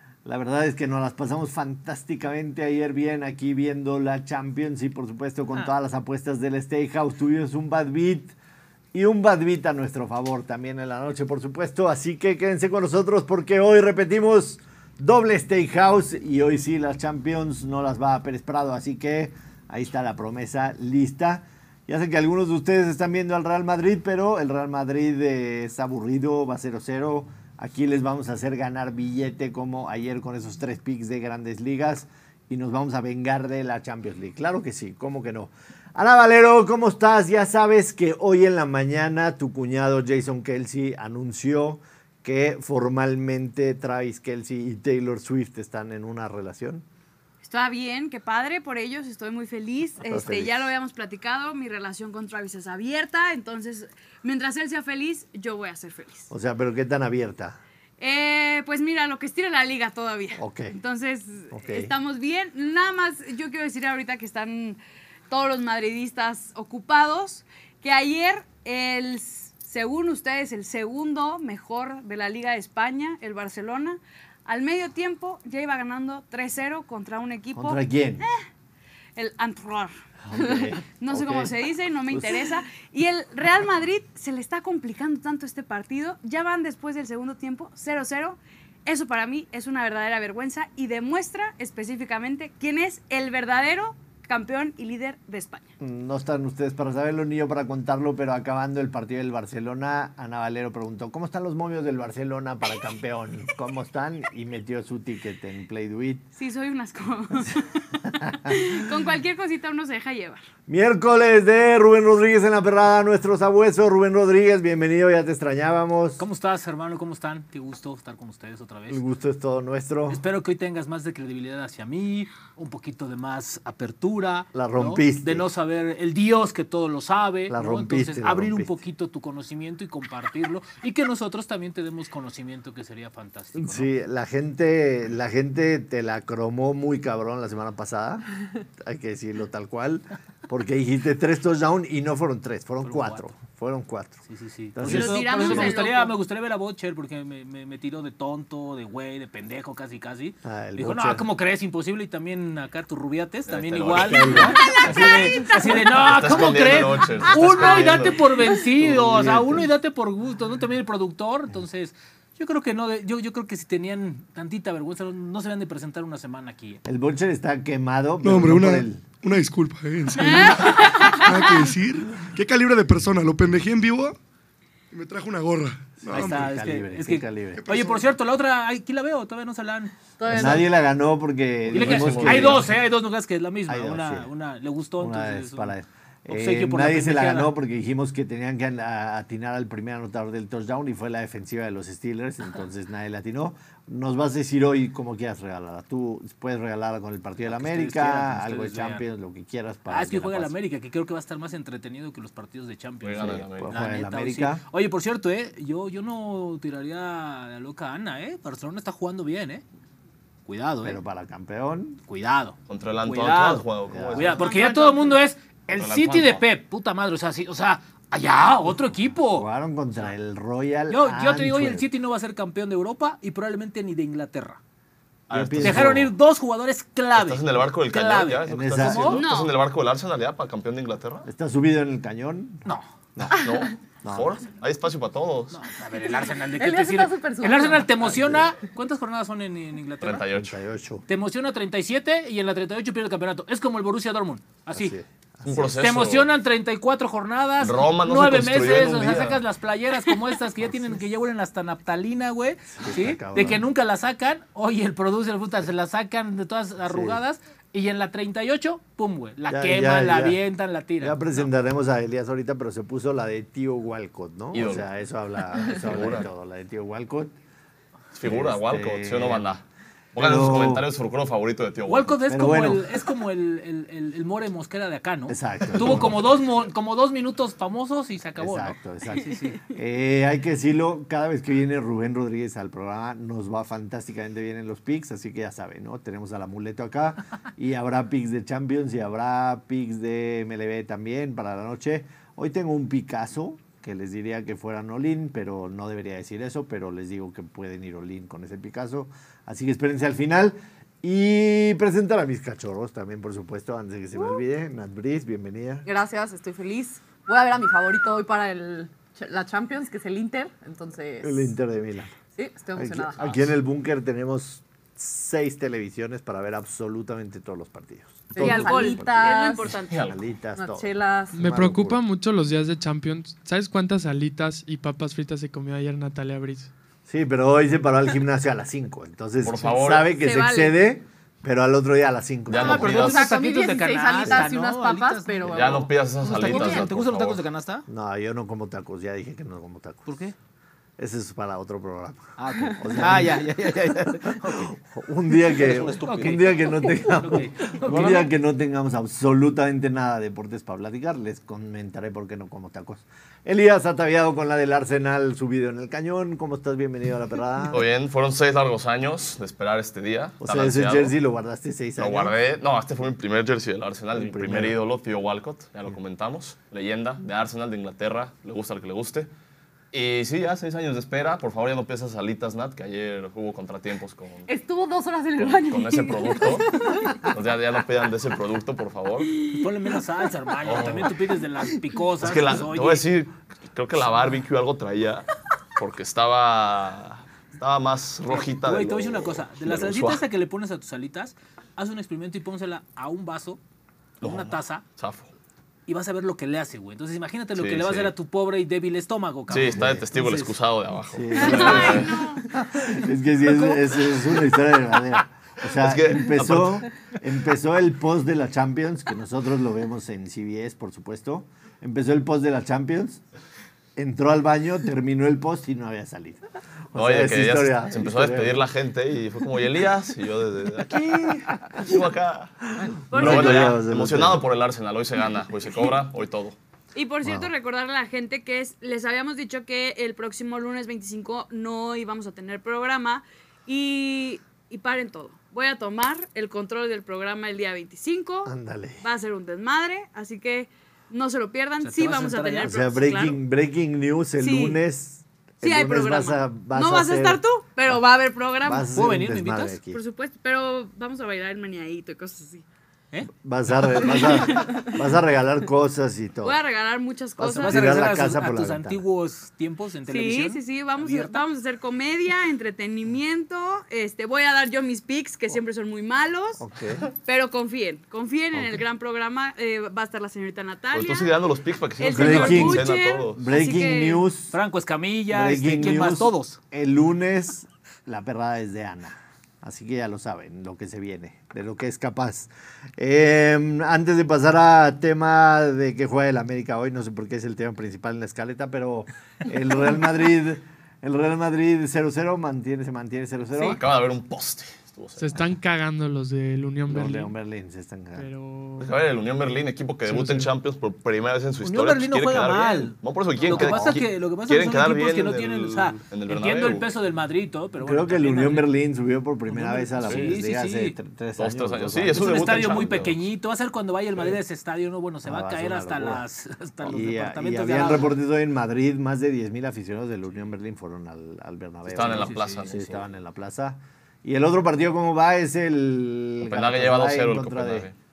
La verdad es que nos las pasamos fantásticamente ayer bien aquí viendo la Champions y por supuesto con todas las apuestas del Steakhouse. Tuvimos un bad beat y un bad beat a nuestro favor también en la noche, por supuesto. Así que quédense con nosotros porque hoy repetimos doble Steakhouse y hoy sí las Champions no las va a Pérez Prado. Así que ahí está la promesa lista. Ya sé que algunos de ustedes están viendo al Real Madrid, pero el Real Madrid eh, es aburrido, va 0-0. Aquí les vamos a hacer ganar billete como ayer con esos tres picks de grandes ligas y nos vamos a vengar de la Champions League. Claro que sí, ¿cómo que no? Ana Valero, ¿cómo estás? Ya sabes que hoy en la mañana tu cuñado Jason Kelsey anunció que formalmente Travis Kelsey y Taylor Swift están en una relación. Está bien, qué padre por ellos, estoy muy feliz. Este, feliz. Ya lo habíamos platicado, mi relación con Travis es abierta, entonces mientras él sea feliz, yo voy a ser feliz. O sea, pero qué tan abierta. Eh, pues mira, lo que estira la liga todavía. Ok. Entonces, Ok. estamos bien. Nada más, yo quiero decir ahorita que están todos los madridistas ocupados, que ayer, el, s- según ustedes, el segundo mejor de la Liga de España, el Barcelona, al medio tiempo ya iba ganando 3-0 contra un equipo, ¿Contra quién? el Antwerp. Ok, Eh. No sé ok. cómo se dice, no me Pues- interesa. Y el Real Madrid se le está complicando tanto este partido. Ya van después del segundo tiempo, 0-0. Eso para mí es una verdadera vergüenza y demuestra específicamente quién es el verdadero campeón y líder de España. No están ustedes para saberlo ni yo para contarlo, pero acabando el partido del Barcelona, Ana Valero preguntó, ¿cómo están los movios del Barcelona para campeón? ¿Cómo están? Y metió su ticket en Play Do It. Sí, soy un asco. Con cualquier cosita uno se deja llevar. Miércoles de Rubén Rodríguez en la perrada, nuestro sabueso Rubén Rodríguez, bienvenido, ya te extrañábamos. ¿Cómo estás, hermano? ¿Cómo están? Qué gusto estar con ustedes otra vez. El gusto es todo nuestro. Espero que hoy tengas más de credibilidad hacia mí, un poquito de más apertura. La ¿no? rompiste. De no saber el Dios que todo lo sabe. La ¿no? rompiste, Entonces, la abrir rompiste. un poquito tu conocimiento y compartirlo. y que nosotros también te demos conocimiento, que sería fantástico. ¿no? Sí, la gente, la gente te la cromó muy cabrón la semana pasada, hay que decirlo tal cual, porque dijiste tres touchdowns y no fueron tres, fueron, Fueron cuatro, cuatro. fueron cuatro. Sí, sí, sí. Entonces- Por eso- Lo por tiramos eso de me, gustaría, loco. me gustaría ver a Butcher porque me, me- me tiró de tonto, de güey, de pendejo, casi, casi. Ah, el Dijo, Butcher. Eh, no, ¿cómo crees? Imposible. Y también acá tus rubiates, también está el igual. Butcher. ¿no? Así de, así de, no, Estás ¿cómo escondiendo, crees? Butcher, te estás Uno y escondiendo. date por vencido. O sea, Rubiates. uno y date por gusto. ¿no? También el productor. Entonces, yo creo que no. de- Yo, yo creo que si tenían tantita vergüenza, no, no se habían de presentar una semana aquí. ¿eh? El Vulture está quemado. pero No, hombre, no una, por el- una disculpa, ¿eh? en serio. Nada que decir. ¿Qué calibre de persona? Lo pendejé en vivo y me trajo una gorra. No, Ahí está. hombre. es que- calibre, es qué que- calibre. Oye, por cierto, la otra, aquí la veo. Todavía no se la han. Nadie la ganó porque Dile que dijimos que- hay dos, ¿eh? Hay dos novelas que es la misma. Hay dos, una, sí. una le gustó, Una entonces. es para un él. Eh, obsequio por Ah, nadie se la pendejada. ganó porque dijimos que tenían que a- atinar al primer anotador del touchdown y fue la defensiva de los Steelers, entonces nadie la atinó. Nos vas a decir hoy cómo quieras regalarla. Tú puedes regalarla con el partido de la Lo que ustedes América, quieran, algo como de ustedes vean. Champions, lo que quieras para Ah, es que juega el la pases. América, que creo que va a estar más entretenido que los partidos de Champions. Juegan eh. en América. La Juegan en neta, América. sí. Oye, por cierto, ¿eh? yo, yo no tiraría a la loca Ana, ¿eh? Barcelona está jugando bien, ¿eh? Cuidado, ¿eh? Pero para campeón, Cuidado. Contra el Antoine Cuidado. Antoine jugado, ¿cómo es? Cuidado, porque ya todo el mundo es el Contra el City de Antoine. Pep. Puta madre, o sea, sí, o sea, allá, otro equipo. jugaron contra el Royal. Yo, yo te digo, oye, el Antwerp. City no va a ser campeón de Europa y probablemente ni de Inglaterra. Ah, Yo estás- pienso- Dejaron ir dos jugadores clave. ¿Estás en el barco del cañón Clave. ya? ¿Es lo En que estás esa- diciendo? No. ¿Estás en el barco del Arsenal ya para campeón de Inglaterra? ¿Está subido en el cañón? No. No. Ford, hay espacio para todos. A ver, el Arsenal, ¿de qué El te Arsenal sirve? está súper El Arsenal te emociona. ¿Cuántas jornadas son en, en Inglaterra? 38. 38. Te emociona 37 y en la 38 pierde el campeonato. Es como el Borussia Dortmund. Así. Así es. Un proceso. Te emocionan 34 jornadas, Roma no se 9 construyó meses, en un o sea, día. sacas las playeras como estas que ya tienen que ya huelen hasta naftalina, güey, ¿sí? está cabrón. De que nunca las sacan. Oye, el producer puta se las sacan de todas arrugadas y en la 38, pum, güey, la Ya, queman, ya, la ya. avientan, la tiran. Ya presentaremos a Elías ahorita, pero se puso la de tío Walcott, ¿no? O Ídolo. sea, eso habla, eso habla de Figura. todo, la de tío Walcott. Figura, Este- Walcott, si o no banda. Pongan en sus Pero- comentarios su arquero favorito de tío. Walcott es Pero como, bueno. el, es como el, el- el- el More Mosquera de acá, ¿no? Exacto. Tuvo como dos, mo- como dos minutos famosos y se acabó, ¿no? Exacto, exacto. Eh, hay que decirlo, cada vez que viene Rubén Rodríguez al programa nos va fantásticamente bien en los picks, así que ya saben, ¿no? Tenemos al amuleto acá y habrá picks de Champions y habrá picks de MLB también para la noche. Hoy tengo un Picasso que les diría que fuera Olin, pero no debería decir eso, pero les digo que pueden ir Olin con ese Picasso, así que espérense al final. Y presentar a mis cachorros también, por supuesto, antes de que se me Uh. olvide. Nat Brice, bienvenida. Gracias, estoy feliz. Voy a ver a mi favorito hoy para el, la Champions, que es el Inter. Entonces, El Inter de Milán. sí, estoy Aquí, emocionada. aquí en el búnker tenemos seis televisiones para ver absolutamente todos los partidos. Sí, Todos los alcohol, partidos. palitas, es lo importante. Alitas, unas todo. chelas. Una Me preocupan locura. mucho los días de Champions. ¿Sabes cuántas alitas y papas fritas se comió ayer Natalia Briz? Sí, pero hoy se paró al gimnasio a las 5. Entonces Por favor. sabe que Se se, vale. excede, pero al otro día a las 5. Ya Ah, no pero pidas. o sea, comí Taquitos de 16 canasta, alitas y ¿no? unas papas, Alitas, pero... Ya no pidas esas ¿Unos alitas. taquitos? ¿Te Nat, por gustan los favor. tacos de canasta? No, yo no como tacos. Ya dije que no como tacos. ¿Por qué? Ese es para otro programa. Ah, O sea, ah ya, ya, ya, ya, ya. Ok. Un día que, un estúpido. un día que no tengamos, Ok. un día que no tengamos absolutamente nada de deportes para platicar, les comentaré por qué no como tacos. Elías ataviado con la del Arsenal subido en el cañón. ¿Cómo estás? Bienvenido a la perrada. Todo bien, fueron seis largos años de esperar este día. O tan sea, ese ansiado. jersey lo guardaste seis Lo años. guardé. No, este fue mi primer jersey del Arsenal, El mi primer primero. ídolo, tío Walcott, Mm. ya lo comentamos. Leyenda de Arsenal, de Inglaterra, le gusta al que le guste. Y sí, ya seis años de espera. Por favor, ya no piensas alitas, Nat, que ayer hubo contratiempos con, Estuvo dos horas en el con, baño. con ese producto. Entonces, ya, ya no pidan de ese producto, por favor. Es Ponle menos salsa, hermano. También tú pides de las picosas. Oh. que la, pues, te oye. voy a decir, creo que la barbecue algo traía, porque estaba, estaba más rojita. de Güey, te voy a decir lo- una cosa. De lo la salsita usual. esa que le pones a tus alitas, haz un experimento y pónsela a un vaso, a Oh. una taza, Zafo. y vas a ver lo que le hace, güey. Entonces imagínate lo Sí, que le va a sí. hacer a tu pobre y débil estómago, Sí, cabrón. está de testigo el Entonces- excusado de abajo. Sí. Es que sí, es, es- es una historia verdadera. O sea, Es que, empezó, empezó el post de la Champions, que nosotros lo vemos en CBS, por supuesto. Empezó el post de la Champions, entró al baño, terminó el post y no había salido. O Oye, sea, es que ya historia- se, se empezó a historia despedir la gente y fue como, y Elías, y yo desde aquí, sigo acá. Por Pero bueno, cierto- ya, Dios, Dios, emocionado Dios. por el Arsenal, hoy se gana, hoy se cobra, hoy todo. Y por cierto, recordarle a la gente que es, les habíamos dicho que el próximo lunes 25 no íbamos a tener programa y, y paren todo. Voy a tomar el control del programa el día 25. Ándale. Va a ser un desmadre, así que no se lo pierdan. O sea, ¿te sí, vas a vamos a, sentar tener allá? O sea, pro- sí, breaking, claro. breaking news el Sí. lunes. Sí, el hay lunes programa. vas a- vas no a vas a hacer- estar tú, pero va a haber programa. Vas a ¿Puedo hacer un venir? ¿Me desmadre invitas? aquí. Por supuesto, pero vamos a bailar el maniadito y cosas así. ¿Eh? Vas a, re- vas a- vas a regalar cosas y todo. Voy a regalar muchas Vas a- cosas. ¿Vas a Tirar regresar la a, sus- casa a por la tus ventana. antiguos tiempos en Sí, televisión? sí, sí, vamos a, abierta? vamos a hacer comedia, entretenimiento, este, voy a dar yo mis picks Oh. que siempre son muy malos, Ok. pero confíen, confíen en el gran programa, eh, va a estar la señorita Ah, Pues Natalia, tú sigues dando los picks para que se el nos Breaking- señor den la Butcher, a todos. Breaking que- news. Franco Escamilla, este, Breaking ¿quién más? news, Todos. El lunes la perrada es de Ana. Así que ya lo saben, lo que se viene, de lo que es capaz. Eh, antes de pasar a tema de que juega el América hoy, no sé por qué es el tema principal en la escaleta, pero el Real Madrid, el Real Madrid 0-0 mantiene, se mantiene 0-0. Acaba de haber un poste. Estuvo Se cerca. están cagando los del Unión Los Berlín. León Berlín se están cagando. Pero Acaba de ver el Unión Berlín, equipo que debuta en Champions por primera vez en su Unión historia. Berlín pues no quiere juega quedar mal. bien. No, por eso quieren Lo que queda- pasa que, lo que pasa es quieren que son quedar equipos que bien no en tienen, el- o sea, en el entiendo el Bernabéu. peso del Madrid, todo, pero Creo bueno, que el también Unión Madrid- Berlín subió por primera vez a la Sí, sí, Bundesliga sí. hace tre- tres Dos, años. tres años. dos Sí, años. es Es un debut en estadio muy Champions. pequeñito. Va a ser cuando vaya el Madrid a ese estadio, no, bueno, se va No, a es caer una hasta, locura. las, hasta los Y, y departamentos de habían al lado. reportes hoy en Madrid, más de 10.000 aficionados del Unión Berlín fueron al, al Bernabéu. Estaban en la Sí, plaza, Sí, ¿no? estaban en la plaza. Y el otro partido, ¿cómo va? Es el... Copenhague lleva Galatasaray en 2-0 el contra de- Copenhague.